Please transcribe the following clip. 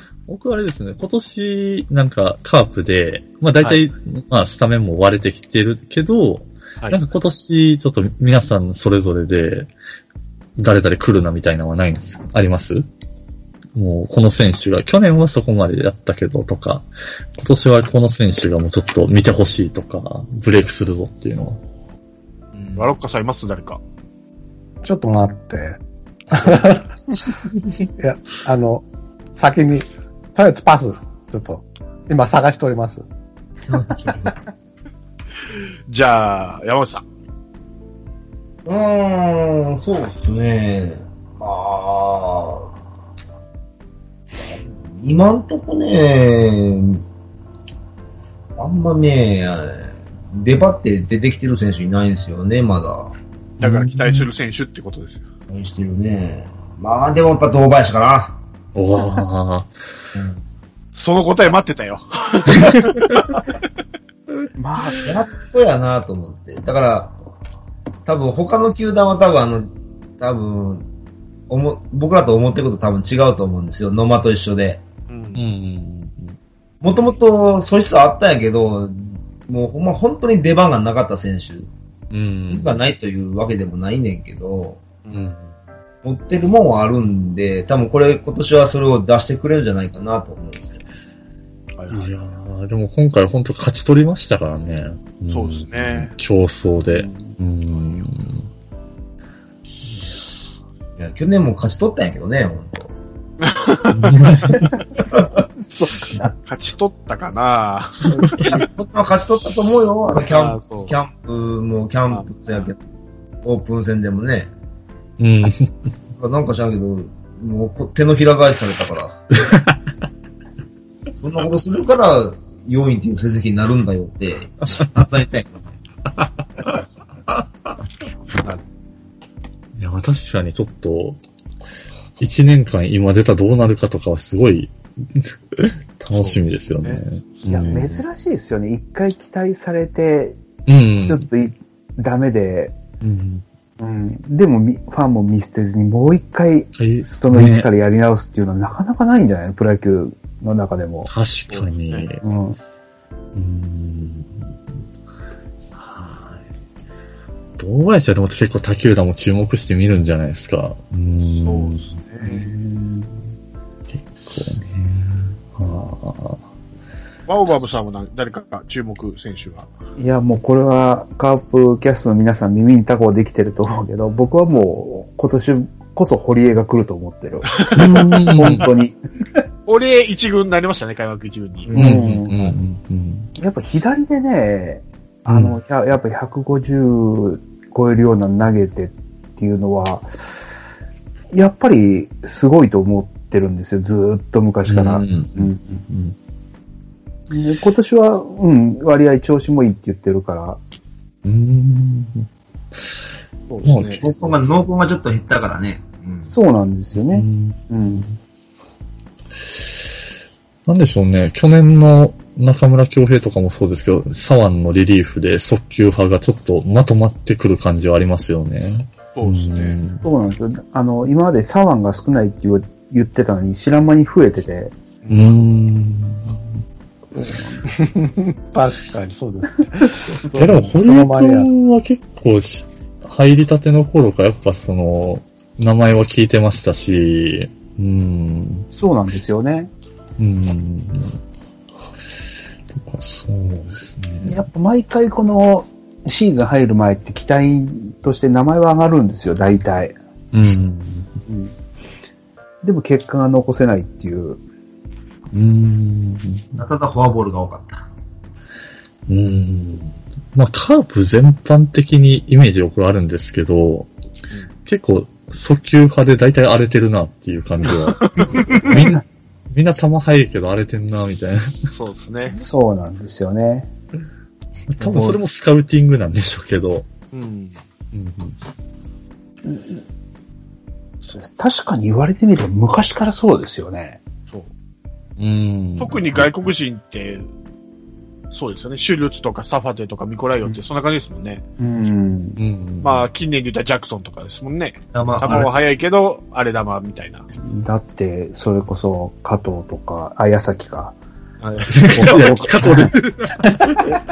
僕はあれですね、今年、なんか、カープで、まあ大体、まあスタメンも割れてきてるけど、はなんかい。今年、ちょっと皆さんそれぞれで、誰々来るなみたいなのはないんですありますもう、この選手が、去年はそこまでやったけどとか、今年はこの選手がもうちょっと見てほしいとか、ブレイクするぞっていうのは。バロッカさんいます誰か。ちょっと 待って。いや、あの、先に、とりあえずパス、ちょっと、今探しております。じゃあ、山内さん。うーん、そうですね。まあ、今んとこね、あんまね、出張って出てきてる選手いないんですよね、まだ。だから期待する選手ってことですよ。期待してるね。まあでもやっぱ堂林かな。おわその答え待ってたよ。まあ、やっとやなと思って。だから、多分他の球団は多分あの、多分、おも僕らと思ってること多分違うと思うんですよ。野間と一緒で。うんー。うん。もともと素質はあったんやけど、もうほんま本当に出番がなかった選手うん。がないというわけでもないねんけど、うん。持ってるもんはあるんで、多分これ今年はそれを出してくれるんじゃないかなと思うんですよ。はいはいいやーでも今回本当勝ち取りましたからね。んそうですね。競争で。うん。いや、去年も勝ち取ったんやけどね、本当。勝ち取ったかな僕は勝ち取ったと思うよ。あのキャンあーそうプ、キャンプもキャンプやけど、オープン戦でもね。うん。なんか知らんけど、もうこ手のひら返しされたから。 そんなことするから、4位っていう成績になるんだよって、伝えたいかいや、確かにちょっと、一年間今出たどうなるかとかはすごい 楽しみですよね。いや、うん珍しいですよね。一回期待されて、うんちょっといダメで、うん。うん、でもみファンも見捨てずにもう一回はいその位置かねらやり直すっていうのはなかなかないんじゃないプロ野球の中でも。確かに。そうですうん。うん。はい。どうやってでも結構他球団も注目して見るんじゃないですか。うん。そうですね。結構ね。はバオバブさんも何誰かが注目選手は。いや、もうこれはカープキャストの皆さん耳にタコできてると思うけど、僕はもう今年こそ堀江が来ると思 ってる。あ。本当に。俺、一軍になりましたね、開幕一軍に。うん。うん。うん。うん。やっぱ左でね、あの、ややっぱ150超えるような投げてっていうのは、やっぱりすごいと思ってるんですよ、ずーっと昔から。うんうんうん。で今年は、うん、割合調子もいいって言ってるから、うん。そうですね。ら。濃厚が、濃厚がちょっと減ったからね。うんそうなんですようね。んうん。なんでしょうね、去年の中村京平とかもそうですけど、左腕のリリーフで速球派がちょっとまとまってくる感じはありますよね。そうですね。そうなんですよ。あの、今まで左腕が少ないって言う言ってたのに、知らん間に増えてて、うーん。確かにそうです。 いやでも、そ堀の江前や。君は結構し、入りたての頃からやっぱその、名前は聞いてましたし、うーん。そうなんですよね。うーん。とか、そうですね。やっぱ毎回このシーズン入る前って期待として名前は上がるんですよ、大体。うん。うん。でも結果が残せないっていう。うーん。ただフォアボールが多かった。うーんまあ、カープ全般的にイメージ僕はあるんですけど、結構、速球派で大体荒れてるなっていう感じ は。みんな、みんな球速いけど荒れてんな、みたいな。そうですね。そうなんですよね。多分それもスカウティングなんでしょうけど。うん。うん確かに言われてみると昔からそうですよね。そう。うん特に外国人って、そうですよね。シュルツとかサファテとかミコライオって、そんな感じですもんね。うん。うん。まあ、近年で言ったらジャクソンとかですもんね。球球は速いけど、あれ玉みたいな。だって、それこそ加藤とか、あ、矢崎か、はいいや加藤で